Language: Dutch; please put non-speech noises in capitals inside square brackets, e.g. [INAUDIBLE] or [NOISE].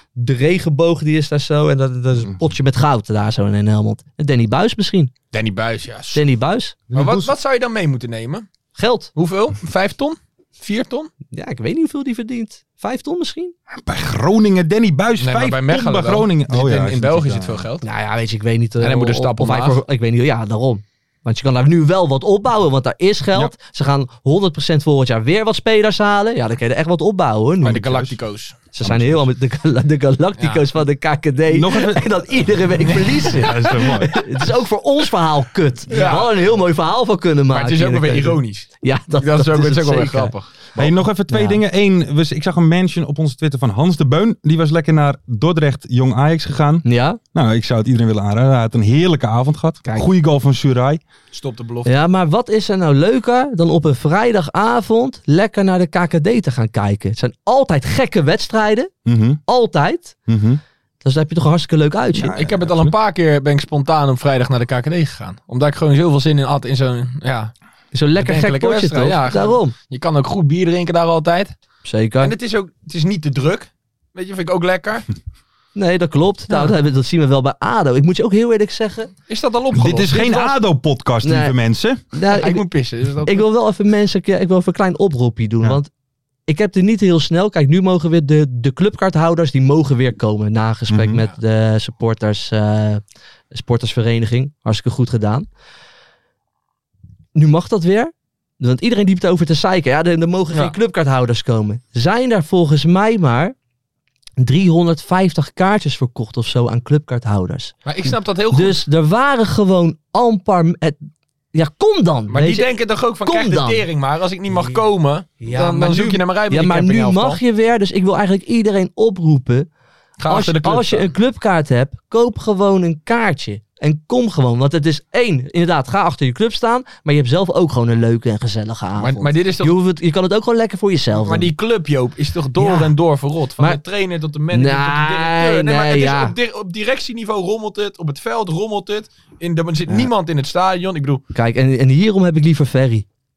de regenboog, die is daar zo. En dat, dat is Mm. een potje met goud daar zo in Helmond. En Danny Buis misschien. Danny Buis, ja. Danny Buis. Maar wat, wat zou je dan mee moeten nemen? Geld. Hoeveel? Vijf ton? Vier ton? Ja, ik weet niet hoeveel die verdient. Vijf ton misschien? Bij Groningen, Danny Buis, Nee, maar vijf bij ton Mechelen bij wel. Groningen. Oh Dus in, in is België zit natuurlijk veel daar. geld. Nou ja, weet je, ik weet niet. eh, En hij moet een of- stap of hij omlaag. voor- Ik weet niet, ja, daarom. Want je kan daar nu wel wat opbouwen, want daar is geld. Ze gaan 100% volgend jaar weer wat spelers halen. Ja, dan kun je dus- er echt wat opbouwen hoor. nu. Bij de Galactico's. Ze zijn heel met de, gal- de Galactico's van de KKD. Nog even- [LAUGHS] En dan iedere week verliezen. [LAUGHS] Ja, dat is wel mooi. Het is ook voor ons verhaal kut. We Ja. hadden een heel mooi verhaal van kunnen maken. Maar het is ook wel hier in weer de keuken. ironisch. Ja, dat, Dat is ook, het het is ook wel weer zeker. grappig. Hey, nog even twee Ja. dingen. Eén, we- ik zag een mention op onze Twitter van Hans de Beun. Die was lekker naar Dordrecht Jong Ajax gegaan. Ja? Nou, ik zou het iedereen willen aanraden. Hij had een heerlijke avond gehad. Kijk. Goeie goal van Surai. Stop de belofte. ja, maar wat is er nou leuker dan op een vrijdagavond lekker naar de KKD te gaan kijken? Het zijn altijd gekke wedstrijden. Mhm, Altijd. mhm. Dus daar heb je toch een hartstikke leuk uitje. Ik heb het al een paar keer, ben ik spontaan op vrijdag naar de KKD gegaan. Omdat ik gewoon zoveel zin in had in zo'n, ja. Zo'n lekker gek Bedenkelijke potje wedstrijd, toch? ja. Daarom. Je kan ook goed bier drinken daar altijd. En Zeker. het is ook, het is niet te druk. Weet je, vind ik ook lekker. Nee, dat klopt. Nou, dat, hebben- dat zien we wel bij ADO. Ik moet je ook heel eerlijk zeggen. Is dat al opgelost? Dit is geen was- ADO-podcast, Nee. lieve mensen. Nou, ik ik, moet pissen. dus dat- ik wil wel even mensen ik wil even een klein oproepje doen. Ja. Want ik heb er niet heel snel. Kijk, nu mogen weer de, de clubkaarthouders die mogen weer komen na een gesprek Mhm. met de supporters, eh, supportersvereniging. Hartstikke goed gedaan. Nu mag dat weer. Want iedereen die het over te zeiken. Ja, er, er mogen Ja. geen clubkaarthouders komen. Zijn er volgens mij maar 350 kaartjes verkocht of zo aan clubkaarthouders. Maar ik snap dat heel goed. Dus er waren gewoon amper... Het, ja, kom dan. maar weet die je. denken toch ook van, kom krijg de dan. tering maar. Als ik niet mag komen, Ja, dan, maar dan zoek nu- je naar mijn rijbewijs. Ja, maar nu mag je weer. Dus ik wil eigenlijk iedereen oproepen. Ga als achter je, de club als je staan. een clubkaart hebt, koop gewoon een kaartje. En kom gewoon. Want het is één, inderdaad, ga achter je club staan. Maar je hebt zelf ook gewoon een leuke en gezellige avond. Maar, maar dit is je, toch... hoeft het, je kan het ook gewoon lekker voor jezelf Maar doen. die club, Joop, is toch door Ja. en door verrot? Van Maar- de trainer tot de manager tot de Nee, directeur. nee, maar het is ja. op, dir- op directieniveau rommelt het. Op het veld rommelt het. In de, er zit niemand in het stadion. Ik [LAUGHS] bedoel... Kijk, en, en hierom heb ik liever Ferry.